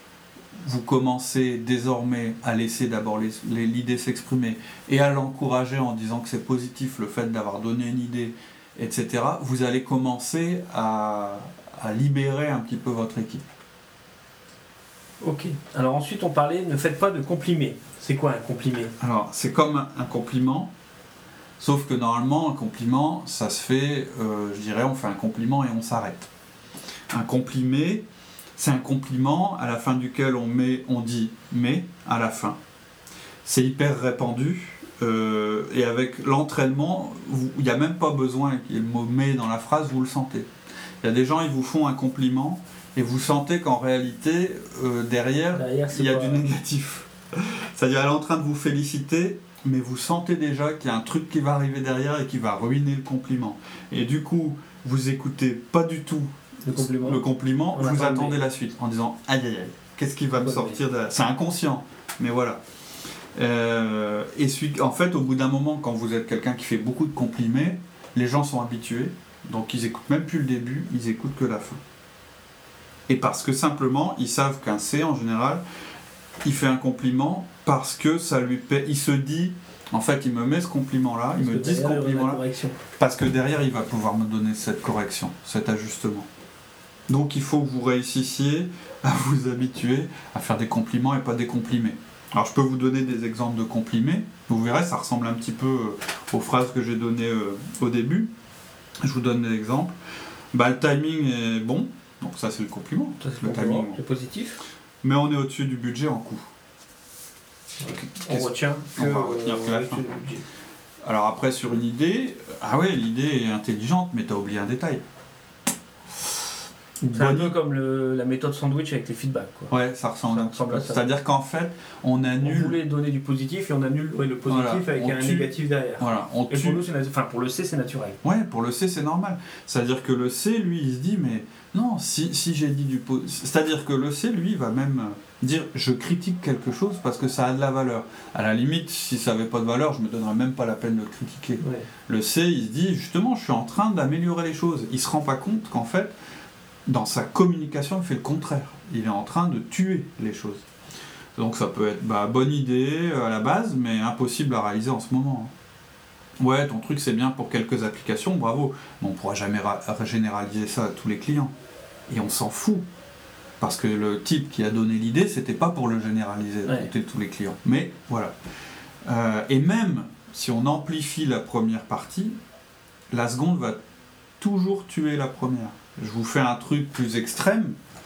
vous commencez désormais à laisser d'abord l'idée s'exprimer et à l'encourager en disant que c'est positif le fait d'avoir donné une idée etc., vous allez commencer à, libérer un petit peu votre équipe. Ok. Alors ensuite, on parlait, ne faites pas de complimés. C'est quoi un complimé Alors, c'est comme un compliment, sauf que normalement, un compliment, ça se fait, euh, je dirais, on fait un compliment et on s'arrête. Un complimé, c'est un compliment à la fin duquel on, met, on dit mais à la fin. C'est hyper répandu euh, et avec l'entraînement, il n'y a même pas besoin qu'il y ait le mot mais dans la phrase, vous le sentez. Il y a des gens, ils vous font un compliment et vous sentez qu'en réalité, euh, derrière, il y a du négatif. C'est-à-dire, elle est en train de vous féliciter, mais vous sentez déjà qu'il y a un truc qui va arriver derrière et qui va ruiner le compliment. Et du coup, vous écoutez pas du tout le compliment, vous attendez la suite en disant aïe aïe aïe, qu'est-ce qui va me sortir de là C'est inconscient, mais voilà. Euh, et en fait, au bout d'un moment, quand vous êtes quelqu'un qui fait beaucoup de compliments, les gens sont habitués, donc ils écoutent même plus le début, ils écoutent que la fin. Et parce que simplement, ils savent qu'un C, en général, il fait un compliment parce que ça lui paie. Il se dit, en fait, il me met ce compliment-là, il me dit ce compliment-là, parce que derrière, il va pouvoir me donner cette correction, cet ajustement. Donc il faut que vous réussissiez à vous habituer à faire des compliments et pas des complimés. Alors je peux vous donner des exemples de complimés. Vous verrez, ça ressemble un petit peu euh, aux phrases que j'ai données euh, au début. Je vous donne des exemples. Bah, le timing est bon, donc ça c'est le compliment. le timing est positif. Mais on est au-dessus du budget en coût. On retient que, on va retenir que la fin. Alors après sur une idée, ah ouais l'idée est intelligente, mais tu as oublié un détail. C'est un peu comme la méthode sandwich avec les feedbacks. Quoi. Ouais, ça ressemble, à ça. C'est-à-dire qu'en fait, on annule. On voulait donner du positif et on annule le positif avec un négatif derrière. Voilà, on et pour, nous, enfin, pour le C, c'est naturel. Ouais, pour le C, c'est normal. C'est-à-dire que le C, lui, il se dit, mais non, si, si j'ai dit du positif. C'est-à-dire que le C, lui, va même dire je critique quelque chose parce que ça a de la valeur. À la limite, si ça n'avait pas de valeur, je me donnerais même pas la peine de le critiquer. Le C, il se dit justement, je suis en train d'améliorer les choses. Il se rend pas compte qu'en fait, dans sa communication, il fait le contraire. Il est en train de tuer les choses. Donc ça peut être bah, bonne idée euh, à la base, mais impossible à réaliser en ce moment. Hein. Ouais, ton truc c'est bien pour quelques applications, bravo. Mais on ne pourra jamais généraliser ça à tous les clients. Et on s'en fout. Parce que le type qui a donné l'idée, c'était pas pour le généraliser à tous les clients. Mais voilà. Euh, et même si on amplifie la première partie, la seconde va toujours tuer la première je vous fais un truc plus extrême.